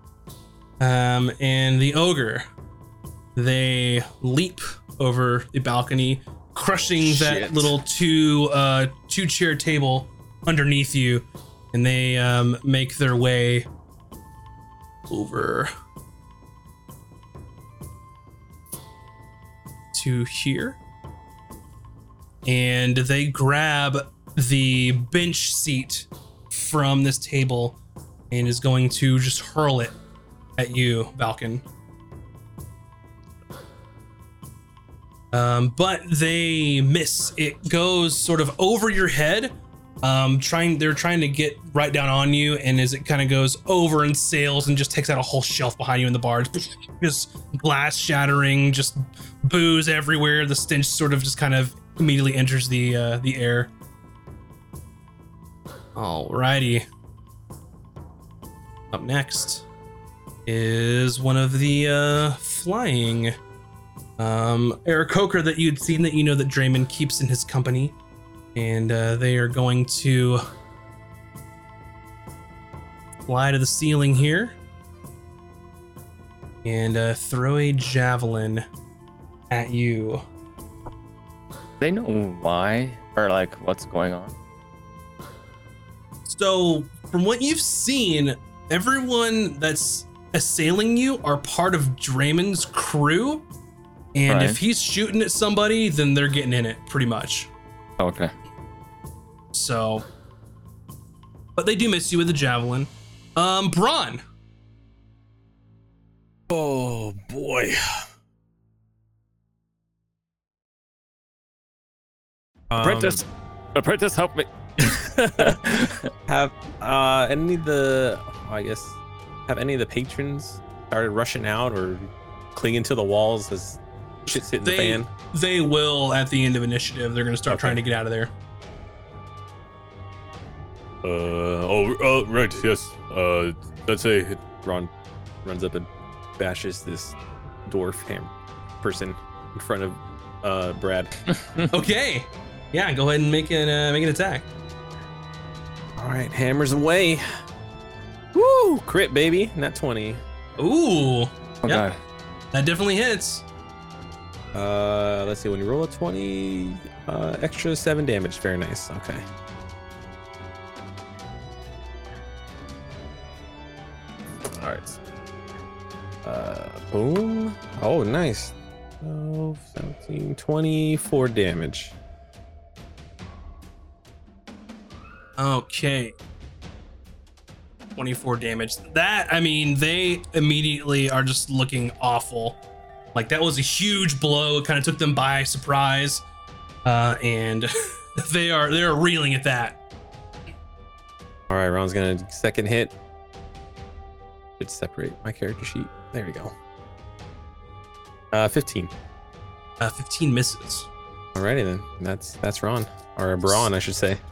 um, and the ogre, they leap over the balcony, crushing that little two uh, two chair table underneath you, and they um, make their way over to here and they grab the bench seat from this table and is going to just hurl it at you, Valken. Um, but they miss. It goes sort of over your head. Um, trying they're trying to get right down on you, and as it kind of goes over and sails and just takes out a whole shelf behind you in the bar, just glass shattering, just booze everywhere. The stench sort of just kind of immediately enters the uh, the air. Alrighty. Up next is one of the uh, flying um, Aarakocra that you'd seen that you know that Draymond keeps in his company, and uh, they are going to fly to the ceiling here and uh, throw a javelin at you. they know why or like what's going on. So, from what you've seen, everyone that's assailing you are part of Draymond's crew. And Right. if he's shooting at somebody, then they're getting in it pretty much. Okay. So, but they do miss you with the javelin. Um, Braun. Oh boy. Apprentice, apprentice, help me. Have uh any of the I guess have any of the patrons started rushing out or clinging to the walls as shit's hitting the fan? they will at the end of initiative. They're going to start Okay. trying to get out of there. Uh oh, oh right, yes. Uh let's say Ron runs up and bashes this dwarf ham person in front of uh Brad. Okay, yeah, go ahead and make an uh, make an attack. All right, hammers away. Woo! Crit baby, not 20. Ooh, Oh Yep. god. that definitely hits. Uh, let's see. When you roll a 20, uh, extra seven damage. Very nice. Okay. Boom. Oh, nice. 12, 17, 24 damage. Okay. 24 damage. That, I mean, they immediately are just looking awful. Like, that was a huge blow. It kind of took them by surprise. Uh, and they are they're reeling at that. All right, Ron's gonna second hit. Should separate my character sheet. There we go. Uh, 15. Uh, 15 misses. Alrighty then. That's that's Ron or Braun, I should say.